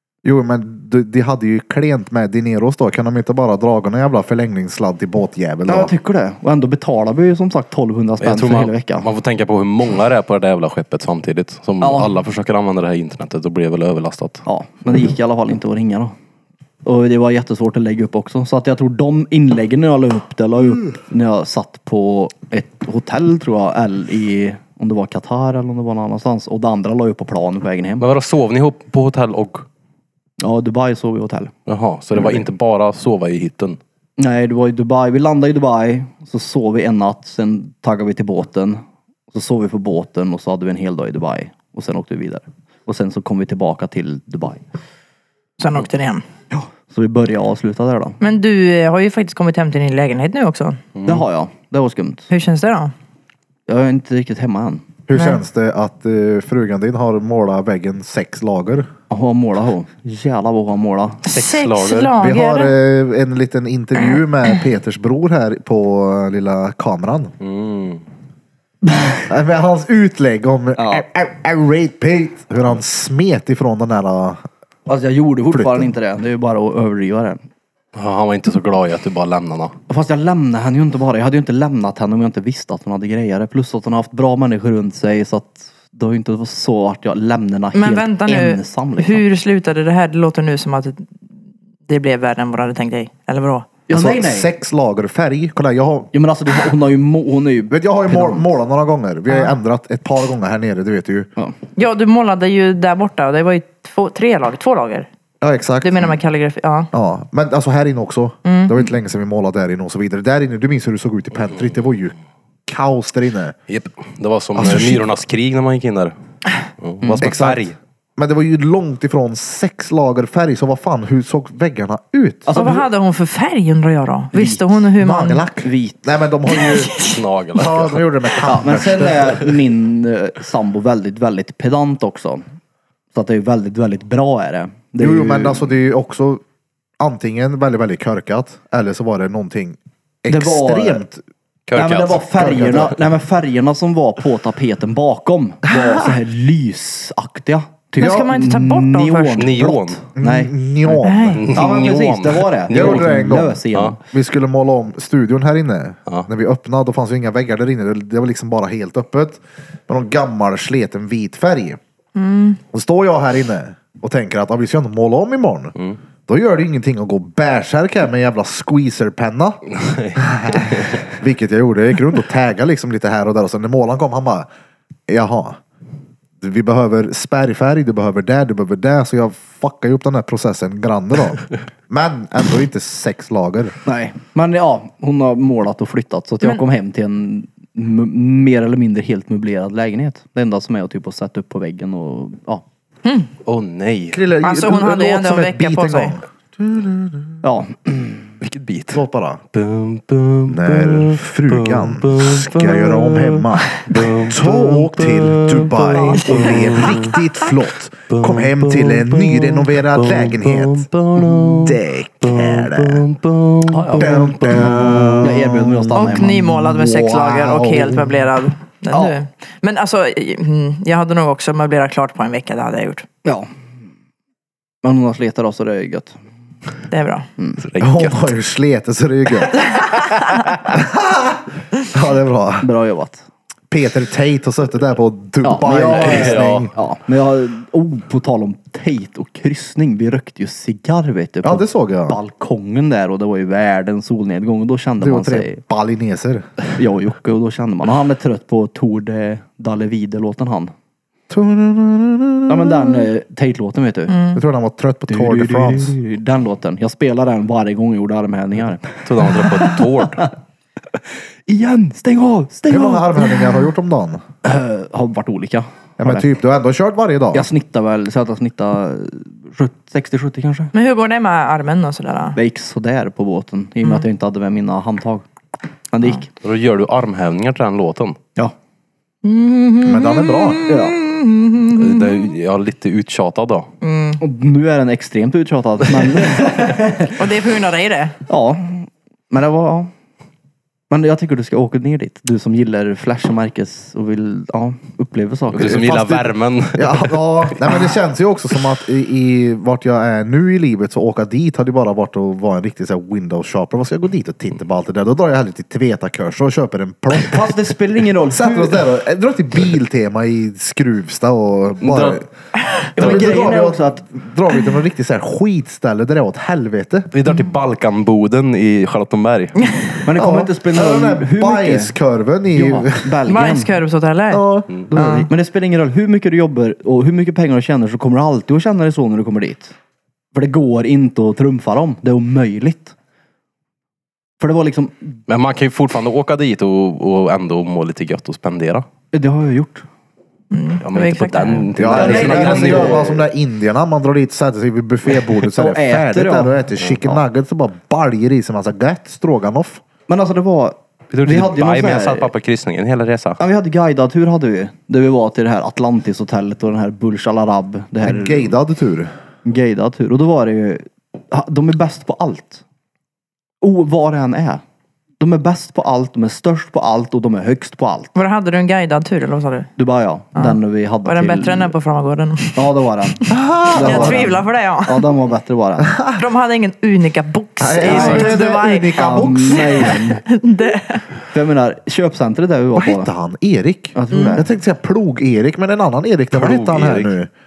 Jo men du, de hade ju klent med Dineros då. Kan de inte bara dra någon jävla förlängningssladd till båtjävel då? Ja, typ. jag tycker det. Och ändå betalar vi ju som sagt 1200 spänn Jag för tror hela man, veckan. man får tänka på hur många det är på det där jävla skeppet samtidigt. Som Ja. alla försöker använda det här internetet och blir väl överlastat. Ja, men det gick i alla fall inte att ringa då. Och det var jättesvårt att lägga upp också. Så att jag tror de inläggen när jag la upp det, la jag upp när jag satt på ett hotell tror jag, eller i, om Om det var Qatar eller om det var någon annanstans. Och det andra la ju på plan på vägen hem. Men vadå, sov ni ihop på hotell och... Ja, Dubai sov vi i hotell. Jaha, så det Mm. var inte bara sova i hytten? Nej, det var i Dubai. Vi landade i Dubai. Så sov vi en natt. Sen taggade vi till båten. Så sov vi på båten och så hade vi en hel dag i Dubai. Och sen åkte vi vidare. Och sen så kom vi tillbaka till Dubai. Sen åkte ni hem. Så vi började och avslutade där då. Men du eh, har ju faktiskt kommit hem till din lägenhet nu också. Det har jag. Det var skumt. Hur känns det då? Jag är inte riktigt hemma än. Hur känns det att eh, frugan din har målat väggen sex lager? Hon målar hon. Jävlar vad hon målar. Sex lager. Vi har eh, en liten intervju med Peters bror här på eh, lilla kameran. Nej, Med hans utlägg om ja. rape Pete, hur han smet ifrån den där. eh, Alltså jag gjorde Flytten. fortfarande inte det. Det är ju bara att överdriva det. Ja, Han var inte så glad i att du bara lämnade honom. Fast jag lämnade henne ju inte bara. Jag hade ju inte lämnat henne om jag inte visste att hon hade grejer. Plus att hon har haft bra människor runt sig så att det har ju inte varit så att jag lämnade henne Men helt vänta nu. ensam. Liksom. Hur slutade det här? Det låter nu som att det blev värre än vad du hade tänkt dig. Eller vadå? Ja, Alltså, nej, nej. Sex lager färg. Kolla, jag har, Ja, men alltså det, hon har ju... må- Hon är ju vet, jag har ju mål, pedant. målat några gånger. Vi har ju ändrat ett par gånger här nere, det vet du ju. Ja. Ja, du målade ju där borta och det var ju två, tre lager, två lager. Ja, exakt. Du menar med kalligrafi? Ja. Ja, men alltså här inne också. Mm. Det var inte länge sedan vi målade där inne och så vidare. Där inne, du minns hur du såg ut i pentryt. Det var ju kaos där inne. Japp. Det var som Alltså, eh, shit. myrornas krig när man gick in där. Mm. Vad som Exakt. färg. Men det var ju långt ifrån sex lager färg, så vad fan, hur såg väggarna ut? och Alltså, vad du- hade hon för färg undrar jag då? Visste hon hur man... Nagellack? Vit. Nej men de har ju... Snagel. Ja, de gjorde det med Ja, men tandbörste. sen är min eh, sambo väldigt, väldigt pedant också. Så att det är väldigt, väldigt bra är det. det är Jo, jo, ju- men alltså det är ju också antingen väldigt, väldigt körkat eller så var det någonting var- extremt... Nej, men det var färgerna, Körkat. nej, men färgerna som var på tapeten bakom var så här lysaktiga. Typ Men ska man inte ta bort dem neonblått. först? Neon. Mm. Nej. Neon. Nej. Ja men precis, Neon. det var det. Jag gjorde det en gång. Lös igen. Ja. Vi skulle måla om studion här inne. Ja. När vi öppnade, då fanns ju inga väggar där inne. Det- Det var liksom bara helt öppet. Med någon gammal sleten vit färg. Mm. Då står jag här inne och tänker att ah, vi ska inte måla om imorgon. Då gör det ingenting att gå bärsärk här med en jävla squeezerpenna. Vilket jag gjorde. Jag gick runt och taggade liksom lite här och där. Och sen när målaren kom, han bara, jaha. Vi behöver spärrfärg, du behöver det, du behöver det. Så jag fuckade ju upp den här processen grande då. Men ändå inte sex lager. Nej. Men ja, hon har målat och flyttat så att jag kom hem till en m- mer eller mindre helt möblerad lägenhet. Det enda som är att typ att sätta upp på väggen och ja. Åh nej. Krille, Alltså, hon det hade ju låt ändå som en ett vecka beat på en sig. gång. Ja, Vilket bit. Låt bara. Bum, bum, När frugan ska göra om hemma. Ta och åk till Dubai och lev riktigt flott. Kom hem till en nyrenoverad lägenhet. Det är det. Dun, dun. jag erbjöd mig att stanna Och hemma. nymålad med sex Wow. lager och helt möblerad. Den Ja. du. Men alltså, mm, jag hade nog också möblerat klart på en vecka. Det hade jag gjort. Ja. Men hon har sletat då så det är gött. Det är bra. Hon har ju sletet så det är ju gött. Ja det är bra. Bra jobbat. Peter Tate har suttit där på Ja, men jag- Dubai-kryssning. Ja, men jag, oh, på tal om tejt och kryssning. Vi rökte ju cigarr vet du. På Ja det såg jag. balkongen där och det var ju världens solnedgång och då kände Du man och sig, tre balineser. jag och Jocke, och då kände man, "Ah, han är trött på Tour de Dalevide låten han. Ja men den eh, Tate-låten vet du. Jag tror han var trött på Tour de France. Den låten. Jag spelar den varje gång jag gjorde armhävningar. Trodde han hade dragit på tård. Igen! Stäng av! Stäng Hur många av! armhävningar har du gjort om dagen? Har varit olika. Ja men typ, du har ändå kört varje dag. Jag snittar väl, så att jag snittar eh, 60-70 kanske. Men hur går det med armen och sådär? Det gick sådär på båten i och med att jag inte hade med mina handtag. Men det gick. Då gör du armhävningar till den låten. Ja. Men den är bra. ja. Mm. Det är, jag är lite uttjatad då. Och nu är den extremt uttjatad. Men Och det är på grund av dig det? ja. Men det var... ja. Men jag tycker du ska åka ner dit. Du som gillar flash och märkes och vill ja, uppleva saker. Du som Fast gillar det- värmen. Ja, ja. Nej, men det känns ju också som att i, i vart jag är nu i livet så åka dit hade ju bara varit att vara en riktig så här window shopper. Vad ska jag gå dit och titta på allt det där? Då drar jag hellre till Tveta-kurser och köper en plopp. Fast det spelar ingen roll. Sätter oss där och eh, drar till Biltema i Skruvsta och bara... Dra- Ja, men Då grejen drar vi är åt- också att- Drar vi till något riktigt så här skitställe där det är åt helvete. Vi drar till Balkanboden i Charlottenberg. Men det kommer inte spela Alltså, roll den där hur mycket... bajskorven i... Ja, Mm. Belgien. Majskorvshotellet. Ja. Då är det- Men det spelar ingen roll hur mycket du jobbar och hur mycket pengar du tjänar så kommer du alltid att känna dig så när du kommer dit. För det går inte att trumfa dem. Det är omöjligt. För det var liksom, Men man kan ju fortfarande åka dit och, och ändå må lite gött och spendera. det har jag gjort. Ja, Det men var inte på exakt det. den, inte Ja, på det den, är den, alltså, nivån. gör man som där indierna. Man drar dit, sätter sig vid buffébbordet så är det Och äter, färdigt ja. där och äter chicken nuggets och bara baljer i sig massa gött stroganoff. Men alltså det var... Vi drog till ju någon Dubai, sån men jag här- satt bara på kryssningen hela resan. Ja, vi hade guidad tur hade vi. Där vi var till det här Atlantishotellet och den här Burj Al Arab. Det här En gaydad tur. guidad tur. Och då var det ju... ha, De är bäst på allt. O, vad det än är. De är bäst på allt, de är störst på allt och de är högst på allt. Var hade du en guidad tur eller vad sa du? Dubai ja. Den vi hade Var den till... bättre än den på Framgården? Ja, det var den. Det var Jag den. tvivlar på det ja. Ja, den var bättre var den. De hade ingen unika box Nej, i nej, det är Dubai. unik- Vilka box? Amen. För Jag menar, köpcentret där vi var Vad på. hette han? Erik? Mm. Jag tror det. Jag tänkte säga Plog-Erik, men en annan Erik. där. Vad hette han här Plog-Erik. nu?